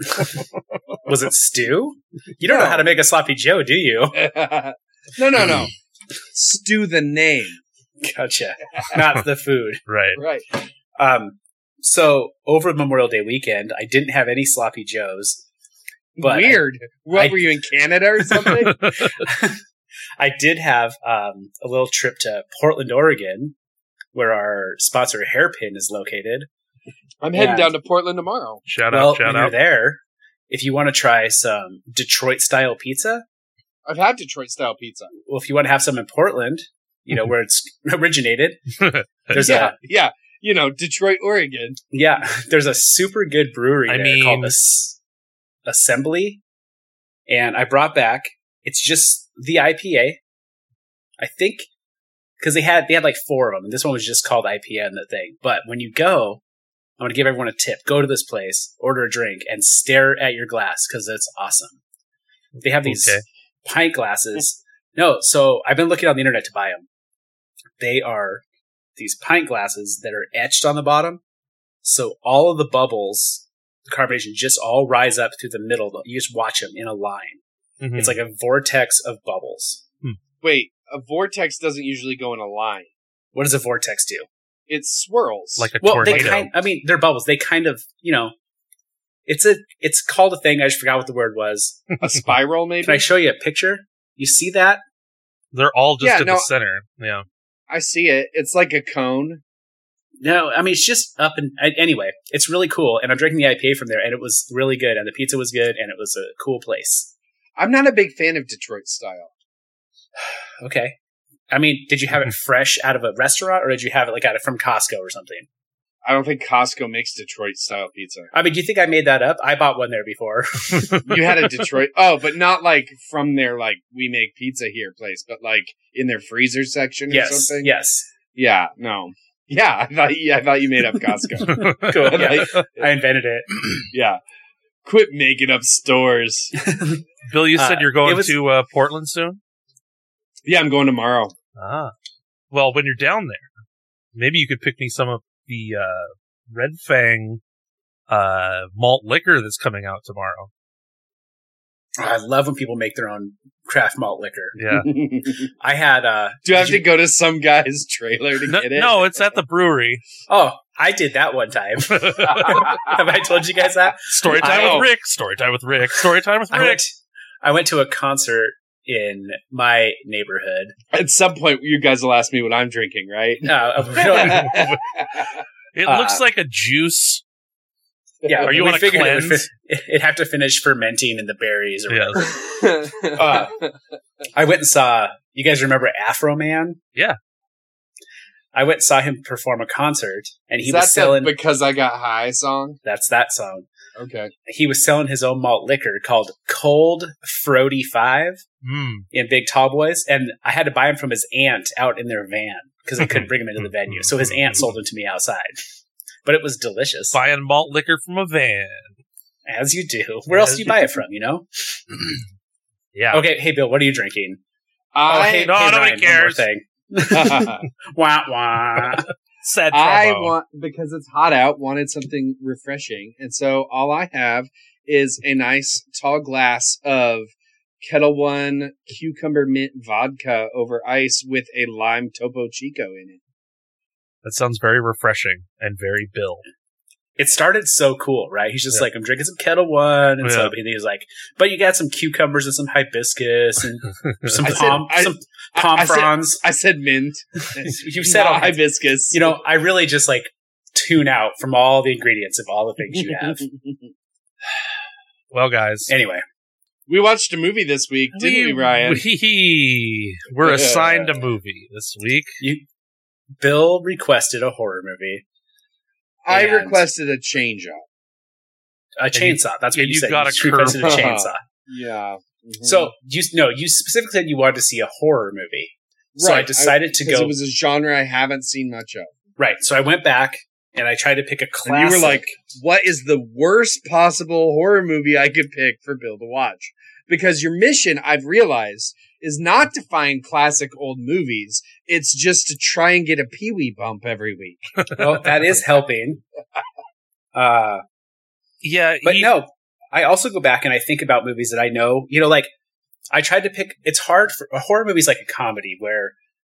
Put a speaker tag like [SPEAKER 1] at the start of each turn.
[SPEAKER 1] Was it stew? You don't know
[SPEAKER 2] No.
[SPEAKER 1] how to make a sloppy joe, do you?
[SPEAKER 2] no, no, no, stew the name.
[SPEAKER 1] Gotcha. Not the food.
[SPEAKER 3] right.
[SPEAKER 2] Right.
[SPEAKER 1] Um, so over Memorial Day weekend, I didn't have any sloppy joes. But I-
[SPEAKER 2] Weird. what
[SPEAKER 1] I-
[SPEAKER 2] were you in Canada or something?
[SPEAKER 1] I did have um, a little trip to Portland, Oregon, where our sponsor Hairpin is located.
[SPEAKER 2] I'm
[SPEAKER 1] Yeah.
[SPEAKER 2] heading down to Portland tomorrow.
[SPEAKER 3] Shout
[SPEAKER 1] well,
[SPEAKER 3] out! Shout
[SPEAKER 1] when
[SPEAKER 3] out!
[SPEAKER 1] you're there, if you want to try some Detroit style pizza,
[SPEAKER 2] I've had Detroit style pizza.
[SPEAKER 1] well, if you want to have some in Portland, you know where it's originated. There's
[SPEAKER 2] yeah,
[SPEAKER 1] a
[SPEAKER 2] yeah. You know, Detroit, Oregon.
[SPEAKER 1] yeah, there's a super good brewery
[SPEAKER 3] I
[SPEAKER 1] there
[SPEAKER 3] mean-
[SPEAKER 1] called As- Assembly, and I brought back. It's just the IPA, I think, because they had they had like four of them, and this one was just called IPA in the thing. But when you go, I'm gonna give everyone a tip: go to this place, order a drink, and stare at your glass because it's awesome. They have these
[SPEAKER 3] Okay.
[SPEAKER 1] pint glasses. No, so I've been looking on the internet to buy them. They are these pint glasses that are etched on the bottom. So all of the bubbles, the carbonation just all rise up through the middle. You just watch them in a line.
[SPEAKER 3] Mhm.
[SPEAKER 1] It's like a vortex of bubbles.
[SPEAKER 2] Wait, a vortex doesn't usually go in a line.
[SPEAKER 1] What does a vortex do?
[SPEAKER 2] It swirls.
[SPEAKER 3] like a
[SPEAKER 1] well,
[SPEAKER 3] tornado.
[SPEAKER 1] they kind. I mean, they're bubbles. They kind of, you know, it's a. It's called a thing. I just forgot what the word was.
[SPEAKER 2] a spiral, maybe.
[SPEAKER 1] Can I show you a picture? You see that?
[SPEAKER 3] They're all just
[SPEAKER 2] Yeah,
[SPEAKER 3] in
[SPEAKER 2] no.
[SPEAKER 3] the center. Yeah.
[SPEAKER 2] I see it. It's like a cone.
[SPEAKER 1] No, I mean it's just up and a- anyway, it's really cool. And I'm drinking the IPA from there, and it was really good, and the pizza was good, and it was a cool place.
[SPEAKER 2] I'm not a big fan of Detroit style.
[SPEAKER 1] Okay, I mean, did you have it fresh out of a restaurant, or did you have it like out of from Costco or something?
[SPEAKER 2] I don't think Costco makes Detroit style pizza.
[SPEAKER 1] I mean, do you think I made that up? I bought one there before.
[SPEAKER 2] You had a Detroit, oh, but not like from their like we make pizza here place, but like in their freezer section or
[SPEAKER 1] yes,
[SPEAKER 2] something.
[SPEAKER 1] yes,
[SPEAKER 2] yeah, no, yeah. I thought you, I thought you made up Costco.
[SPEAKER 1] cool. Yeah,
[SPEAKER 2] Like,
[SPEAKER 1] I invented it.
[SPEAKER 2] yeah, quit making up stores.
[SPEAKER 3] Bill, you said
[SPEAKER 1] Uh,
[SPEAKER 3] you're going
[SPEAKER 1] it was-
[SPEAKER 3] to uh, Portland soon.
[SPEAKER 2] Yeah, I'm going tomorrow.
[SPEAKER 3] Ah. Well, when you're down there, maybe you could pick me some of the uh, Red Fang uh, malt liquor that's coming out tomorrow.
[SPEAKER 1] I love when people make their own craft malt liquor.
[SPEAKER 3] Yeah.
[SPEAKER 1] I had uh
[SPEAKER 2] Do I have
[SPEAKER 1] did you-
[SPEAKER 2] to go to some guy's trailer to
[SPEAKER 3] No,
[SPEAKER 2] get it?
[SPEAKER 3] no, it's at the brewery.
[SPEAKER 1] oh, I did that one time. Have I told you guys that?
[SPEAKER 3] Story time
[SPEAKER 1] Wow.
[SPEAKER 3] with Rick. Story time with Rick. Story time with
[SPEAKER 1] I
[SPEAKER 3] Rick.
[SPEAKER 1] went I went to a concert in my neighborhood.
[SPEAKER 2] At some point, you guys will ask me what I'm drinking, right?
[SPEAKER 1] Uh, we don't-
[SPEAKER 2] Are
[SPEAKER 3] It
[SPEAKER 1] uh,
[SPEAKER 3] looks like a juice.
[SPEAKER 1] yeah,
[SPEAKER 3] Are you
[SPEAKER 1] we
[SPEAKER 3] on a
[SPEAKER 1] figured it would
[SPEAKER 3] cleanse?
[SPEAKER 1] fi- it'd have to finish fermenting in the berries or
[SPEAKER 3] Yeah.
[SPEAKER 1] whatever.
[SPEAKER 2] Uh,
[SPEAKER 1] I went and saw. You guys remember Afro Man?
[SPEAKER 3] Yeah.
[SPEAKER 1] I went and saw him perform a concert, and he
[SPEAKER 2] Is that the
[SPEAKER 1] was selling.
[SPEAKER 2] because I got high song?
[SPEAKER 1] that's that song.
[SPEAKER 2] Okay.
[SPEAKER 1] He was selling his own malt liquor called Cold Frody Five
[SPEAKER 3] Mm.
[SPEAKER 1] in Big Tall Boys, and I had to buy him from his aunt out in their van because I couldn't bring him into the venue. So his aunt sold him to me outside, but it was delicious,
[SPEAKER 3] Buying malt liquor from a van.
[SPEAKER 1] as you do. Where else do you buy it from? You know.
[SPEAKER 3] Yeah.
[SPEAKER 2] Oh,
[SPEAKER 1] Okay, hey Bill, what are you drinking?
[SPEAKER 2] I,
[SPEAKER 1] Oh, hey,
[SPEAKER 3] no, nobody
[SPEAKER 1] one more
[SPEAKER 3] cares.
[SPEAKER 1] thing. Wah wah.
[SPEAKER 3] Sad
[SPEAKER 2] I
[SPEAKER 3] trombone.
[SPEAKER 2] want because it's hot out. Wanted something refreshing, and so all I have is a nice tall glass of Kettle One cucumber mint vodka over ice with a lime Topo Chico in it.
[SPEAKER 3] That sounds very refreshing and very Bill.
[SPEAKER 1] it started so cool, right? He's just
[SPEAKER 3] Yeah.
[SPEAKER 1] like, I'm drinking some Kettle One, and
[SPEAKER 3] Yeah.
[SPEAKER 1] so and he's like, but you got some cucumbers and some hibiscus and some
[SPEAKER 2] I said-
[SPEAKER 1] palm,
[SPEAKER 2] I-
[SPEAKER 1] some
[SPEAKER 2] I-
[SPEAKER 1] palm
[SPEAKER 2] I, said,
[SPEAKER 1] fronds.
[SPEAKER 2] I said mint.
[SPEAKER 1] you said
[SPEAKER 2] Not
[SPEAKER 1] all that.
[SPEAKER 2] hibiscus.
[SPEAKER 1] You know, I really just like tune out from all the ingredients of all the things you have.
[SPEAKER 3] Well, guys,
[SPEAKER 1] anyway,
[SPEAKER 2] we watched a movie this week, didn't we, Ryan?
[SPEAKER 3] We, are assigned a movie this week.
[SPEAKER 1] you Bill requested a horror movie,
[SPEAKER 2] I
[SPEAKER 1] and-
[SPEAKER 2] requested a change up.
[SPEAKER 1] a
[SPEAKER 3] you-
[SPEAKER 1] chainsaw. That's what
[SPEAKER 3] and
[SPEAKER 1] you
[SPEAKER 3] you
[SPEAKER 1] said.
[SPEAKER 3] got a
[SPEAKER 1] just requested a
[SPEAKER 2] curveball.
[SPEAKER 1] chainsaw.
[SPEAKER 2] Yeah. Mm-hmm.
[SPEAKER 1] So you no, you specifically said you wanted to see a horror movie. So I decided to
[SPEAKER 2] because
[SPEAKER 1] go
[SPEAKER 2] It was a genre I haven't seen much of.
[SPEAKER 1] right. So I went back and I tried to pick a
[SPEAKER 2] And
[SPEAKER 1] classic.
[SPEAKER 2] you were like, what is the worst possible horror movie I could pick for Bill to watch? Because your mission, I've realized, is not to find classic old movies. It's just to try and get a pee wee bump every week.
[SPEAKER 1] well, that is helping. Uh,
[SPEAKER 3] Yeah,
[SPEAKER 1] but
[SPEAKER 3] you-
[SPEAKER 1] no, I also go back and I think about movies that I know. You know, like I tried to pick. It's hard for a horror movie's like a comedy where